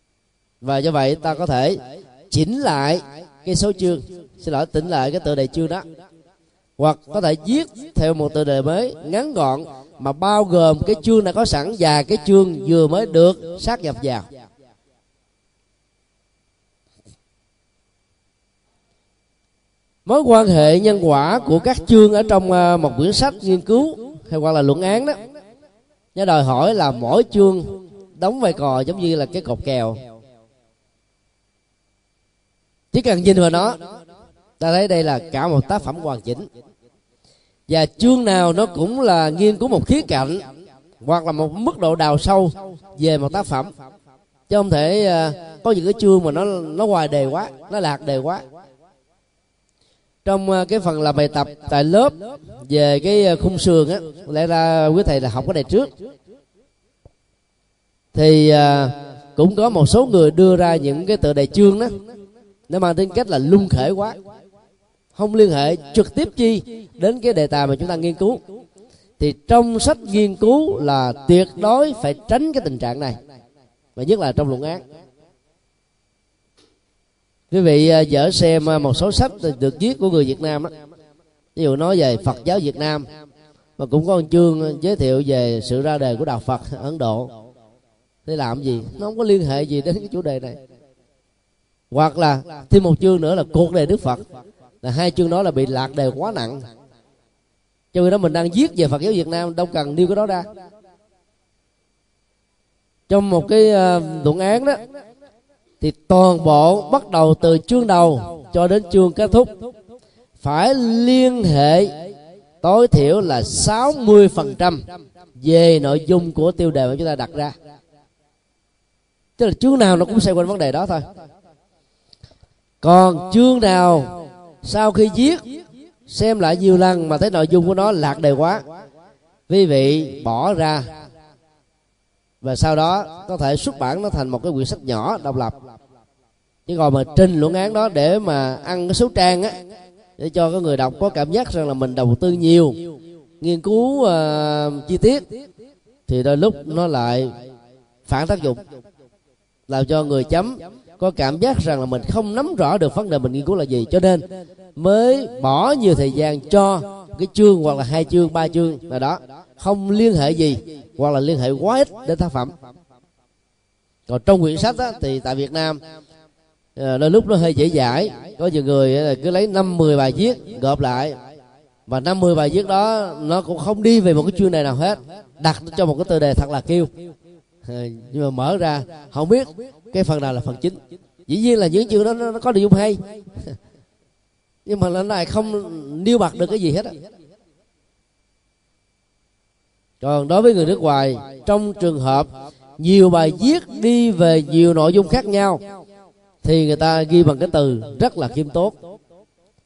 Và do vậy ta có thể chỉnh lại cái số chương. Xin lỗi, tỉnh lại cái tựa đề chương đó. Hoặc có thể viết theo một tựa đề mới ngắn gọn mà bao gồm cái chương đã có sẵn và cái chương vừa mới được sát nhập vào. Mối quan hệ nhân quả của các chương ở trong à, một quyển sách nghiên cứu hay hoặc là luận án đó nó đòi hỏi là mỗi chương đóng vai trò giống như là cái cột kèo. Chỉ cần nhìn vào nó, ta thấy đây là cả một tác phẩm hoàn chỉnh và chương nào nó cũng là nghiên cứu một khía cạnh hoặc là một mức độ đào sâu về một tác phẩm. Chứ không thể uh, có những cái chương mà nó nó ngoài đề quá nó lạc đề quá. Trong uh, cái phần làm bài tập tại lớp về cái uh, khung sườn á lẽ ra quý thầy là học cái này trước. Thì uh, cũng có một số người đưa ra những cái tựa đề chương đó nó mang tính cách là lung khể quá không liên hệ trực tiếp chi đến cái đề tài mà chúng ta nghiên cứu. Thì trong sách nghiên cứu là tuyệt đối phải tránh cái tình trạng này, và nhất là trong luận án. Quý vị à, dở xem à, một số sách được viết của người việt nam á. Ví dụ nói về phật giáo việt nam, mà cũng có một chương à, giới thiệu về sự ra đời của đạo phật ấn độ. Để làm gì? Nó không có liên hệ gì đến cái chủ đề này. Hoặc là thêm một chương nữa là cuộc đời đức phật là hai chương đó là bị lạc đề quá nặng. Cho nên đó mình đang viết về phật giáo việt nam, đâu cần nêu cái đó ra. Trong một cái ờ, luận án đó, thì toàn bộ bắt đầu từ chương đầu cho đến chương kết thúc. Phải liên hệ, tối thiểu là 60% về nội dung của tiêu đề mà chúng ta đặt ra. Tức là chương nào nó cũng xoay quanh vấn đề đó thôi. Còn chương nào sau khi viết xem lại nhiều lần mà thấy nội dung của nó lạc đề quá. Quý vị bỏ ra. Và sau đó có thể xuất bản nó thành một cái quyển sách nhỏ độc lập. Chứ còn mà trình luận án đó để mà ăn cái số trang á để cho cái người đọc có cảm giác rằng là mình đầu tư nhiều nghiên cứu uh, chi tiết thì đôi lúc nó lại phản tác dụng làm cho người chấm có cảm giác rằng là mình không nắm rõ được vấn đề mình nghiên cứu là gì. Cho nên mới bỏ nhiều thời gian cho cái chương hoặc là hai chương ba chương là đó. Không liên hệ gì hoặc là liên hệ quá ít đến tác phẩm. Còn trong quyển sách đó, thì tại Việt Nam ờ, đôi lúc nó hơi dễ dãi. Có nhiều người cứ lấy năm mười bài viết gộp lại. Và năm mười bài viết đó nó cũng không đi về một cái chương này nào hết. Đặt cho một cái tựa đề thật là kêu. Ờ, nhưng mà mở ra không biết cái phần nào là phần chính. Dĩ nhiên là những chương đó nó, có nội dung hay. Nhưng mà lần này không nêu bật được cái gì hết á. Còn đối với người nước ngoài trong trường hợp nhiều bài viết đi về nhiều nội dung khác nhau thì người ta ghi bằng cái từ rất là khiêm tốt